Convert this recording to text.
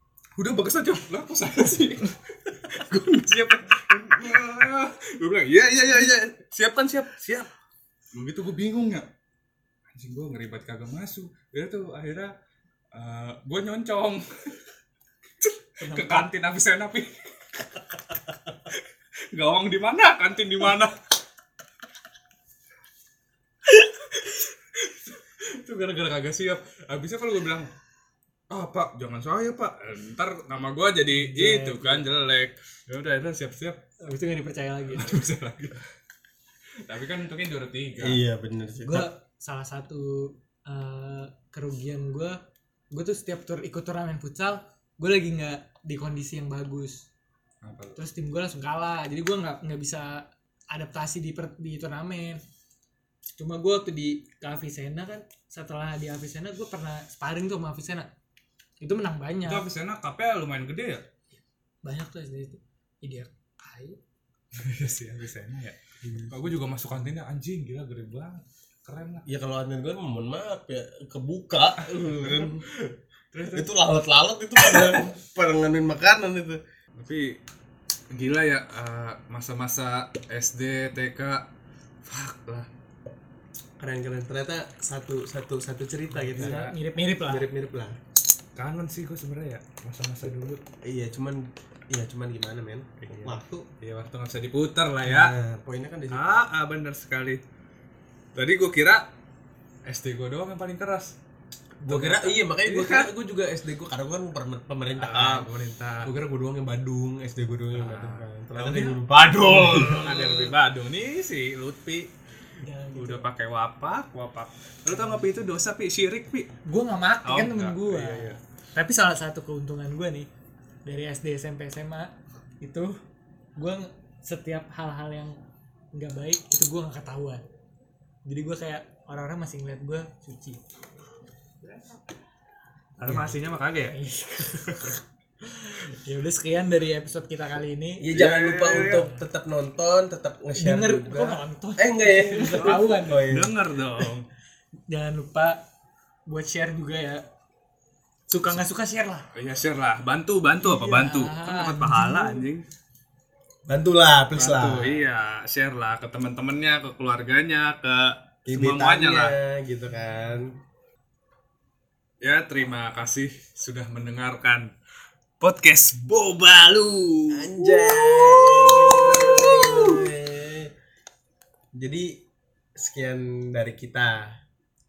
udah bagus aja. Lah kok saya sih? Gue nggak siap gue bilang iya iya iya iya. Siap kan siap. Siap. Begitu gue bingung ya anjing gue ngeribet kagak masuk. Ya tuh akhirnya eh gue nyoncong. Ke kantin habis napi gawang di mana? Kantin di mana itu gara-gara kagak siap. Habisnya kalau gue bilang ah pak jangan saya pak. Ntar nama gue jadi itu kan jelek. Ya udah itu siap-siap. Habis itu gak dipercaya lagi. Bisa lagi. Tapi kan untungnya juara tiga. Iya bener sih. Gue salah satu eh, kerugian gue gue tuh setiap tur ikut turnamen futsal gue lagi nggak di kondisi yang bagus. Apa terus tim gue langsung kalah. Jadi gue nggak nggak bisa adaptasi di per- di turnamen cuma gue waktu di ke Avicenna kan setelah di Avicenna gue pernah sparring tuh sama Avicenna itu menang banyak. Itu enak kapnya lumayan gede ya? Banyak tuh SD itu. Ide kayu iya sih enak ya. Kalau gue juga masuk kantinnya anjing gila gede banget. Keren lah. Ya kalau anten gue mohon maaf ya kebuka. Terus itu lalat-lalat itu pada pada nganuin makanan itu. Tapi gila ya eh, masa-masa SD TK fuck lah keren-keren ternyata satu satu satu cerita gitu. Iya. mirip-mirip lah. Mirip-mirip lah. Kangen sih gue sebenarnya ya masa-masa dulu. iya cuman iya cuman gimana men? Iya. waktu. Ya waktu nggak bisa diputar lah ya. Nah, poinnya kan di situ. Ah, ah bener sekali. Tadi gue kira SD gue doang yang paling keras. Gue kira iya makanya gue Iya. kira kan? gue juga SD gue karena gue kan per- pemerintah ah kan. pemerintah. Gue kira gue doang yang Badung SD gue doang yang Ah. Badung kan. Ternyata dia dia- Badung. Ada yang lebih Badung nih si Lutfi Ya, gitu. udah pakai wapak wapak. Lu tau nggak pi? Itu dosa pi. Syirik pi. Gue nggak mati Oh, kan temen gue Iya, iya. tapi salah satu keuntungan gue nih dari SD SMP SMA itu gue setiap hal-hal yang nggak baik itu gue nggak ketahuan. Jadi gue kayak orang-orang masih ngeliat gue suci Karena masihnya mah kagak ya ya udah sekian dari episode kita kali ini. Ya jangan Iya, lupa iya, iya. untuk tetap nonton tetap nge-share denger. juga. Kok nonton? Eh enggak ya. Ketahuan. Oh, iya. denger dong. Jangan lupa buat share juga ya. Suka nggak suka share lah. Ya share lah. Bantu bantu apa? Iya, bantu. Kan dapat pahala anjing. Bantulah please lah. bantu iya. Share lah ke teman-temannya ke keluarganya ke semuanya lah. Gitu kan. Ya terima kasih sudah mendengarkan podcast Bobalu Anjay. Jadi sekian dari kita.